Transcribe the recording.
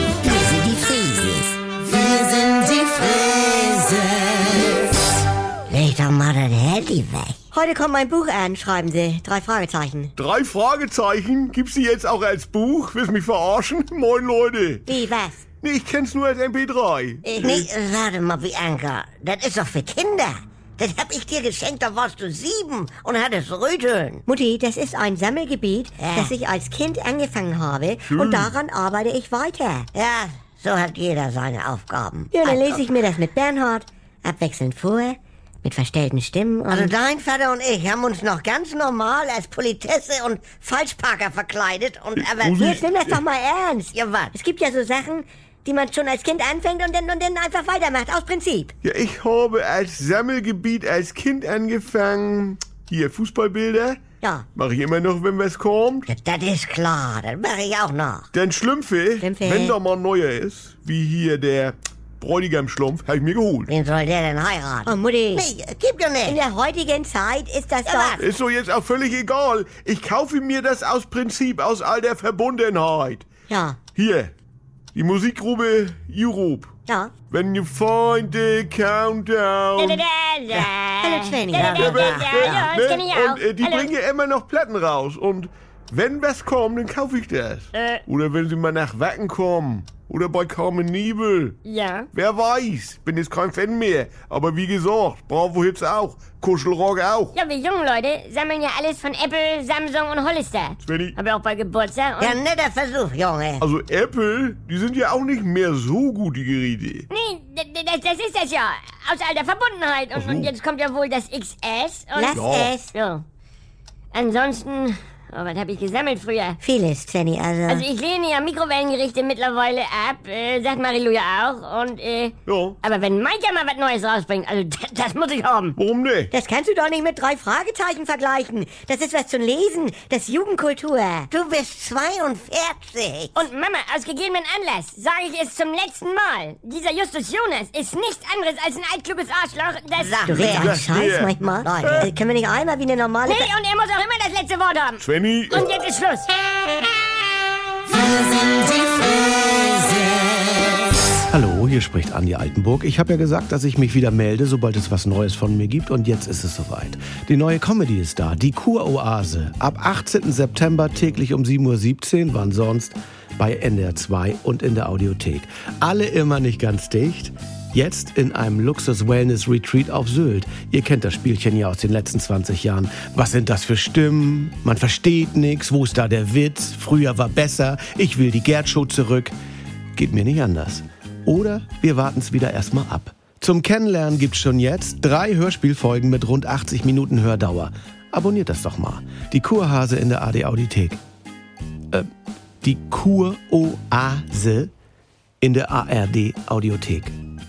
Wir sind die Frieses. Wir sind die Frieses. Leg doch mal das Handy weg. Heute kommt mein Buch an, schreiben Sie. Drei Fragezeichen. Drei Fragezeichen gibt's die jetzt auch als Buch? Willst mich verarschen? Moin Leute. Wie, was? Nee, ich kenn's nur als MP3. Ich, Nee, warte mal, Bianca. Das ist doch für Kinder. Das hab ich dir geschenkt, da warst du sieben und hattest Röteln. Mutti, das ist ein Sammelgebiet, Ja. das ich als Kind angefangen habe und daran arbeite ich weiter. Ja, so hat jeder seine Aufgaben. Also- Ja, dann lese ich mir das mit Bernhard abwechselnd vor, mit verstellten Stimmen und... Also dein Vater und ich haben uns noch ganz normal als Politesse und Falschparker verkleidet und aber... Jetzt nimm das doch mal ernst. Ja, was? Es gibt ja so Sachen, die man schon als Kind anfängt und dann, und dann einfach weitermacht, aus Prinzip. Ja, ich habe als Sammelgebiet als Kind angefangen. Hier, Fußballbilder. Ja. Mache ich immer noch, wenn was kommt. Ja, Das ist klar, das mache ich auch noch. Dann Schlümpfe, Schlümpfe. wenn da mal ein neuer ist, wie hier der Bräutigam-Schlumpf, habe ich mir geholt. Wen soll der denn heiraten? Oh, Mutti. Nee, gib doch In nicht. der heutigen Zeit ist das doch... Ist so jetzt auch völlig egal. Ich kaufe mir das aus Prinzip, aus all der Verbundenheit. Ja, Hier, die Musikgrube Europe. ja. When you find the countdown. Hallo, Svenny. Ja, ja, ja, das kenn ich auch. Und äh, die Hallo. bringen ja immer noch Platten raus. Und wenn was kommt, dann kaufe ich das. Äh. Oder wenn sie mal nach Wacken kommen. Oder bei Carmen Nebel. Ja. Wer weiß, bin jetzt kein Fan mehr. Aber wie gesagt, Bravo Hits auch. Kuschelrock auch. Ja, wir jungen Leute sammeln ja alles von Apple, Samsung und Hollister. Svenny. Hab ja auch bei Geburtstag und... Ja, netter Versuch, Junge. Also Apple, die sind ja auch nicht mehr so gut, die Geräte. Nee, d- d- das, das ist das ja. Aus alter Verbundenheit. Und, so. und jetzt kommt ja wohl das XS und... Lass Ja. es. So. Ansonsten... Oh, was habe ich gesammelt früher? Vieles, Svenny, also... Also Ah. ich lehne ja Mikrowellengerichte mittlerweile ab, äh, sagt Marilu ja auch. Und, äh, Ja, aber wenn Maika mal was Neues rausbringt, also das, das muss ich haben. warum nicht? Das kannst du doch nicht mit drei Fragezeichen vergleichen. Das ist was zum Lesen. Das ist Jugendkultur. Du bist 42. Und Mama, aus gegebenem Anlass sage ich es zum letzten Mal. Dieser Justus Jonas ist nichts anderes als ein altkluges Arschloch, das... Sag Du redest wer. einen das Scheiß hier. manchmal. Äh, können wir nicht einmal wie eine normale... Nee, und er muss auch immer das letzte Wort haben. Svenny. Und jetzt ist Schluss. Hallo, hier spricht Andi Altenburg. Ich habe ja gesagt, dass ich mich wieder melde, sobald es was Neues von mir gibt. Und jetzt ist es soweit. Die neue Comedy ist da, die Kuroase. Ab 18. September täglich um 7.17 Uhr, wann sonst? Bei NDR 2 und in der Audiothek. Alle immer nicht ganz dicht. Jetzt in einem Luxus-Wellness-Retreat auf Sylt. Ihr kennt das Spielchen ja aus den letzten 20 Jahren. Was sind das für Stimmen? Man versteht nichts. Wo ist da der Witz? Früher war besser. Ich will die Gerd-Show zurück. Geht mir nicht anders. Oder wir warten es wieder erstmal ab. Zum Kennenlernen gibt's schon jetzt drei Hörspielfolgen mit rund 80 Minuten Hördauer. Abonniert das doch mal. Die Kurhase in der AD Audiothek. Äh, die Kuroase in der ARD Audiothek.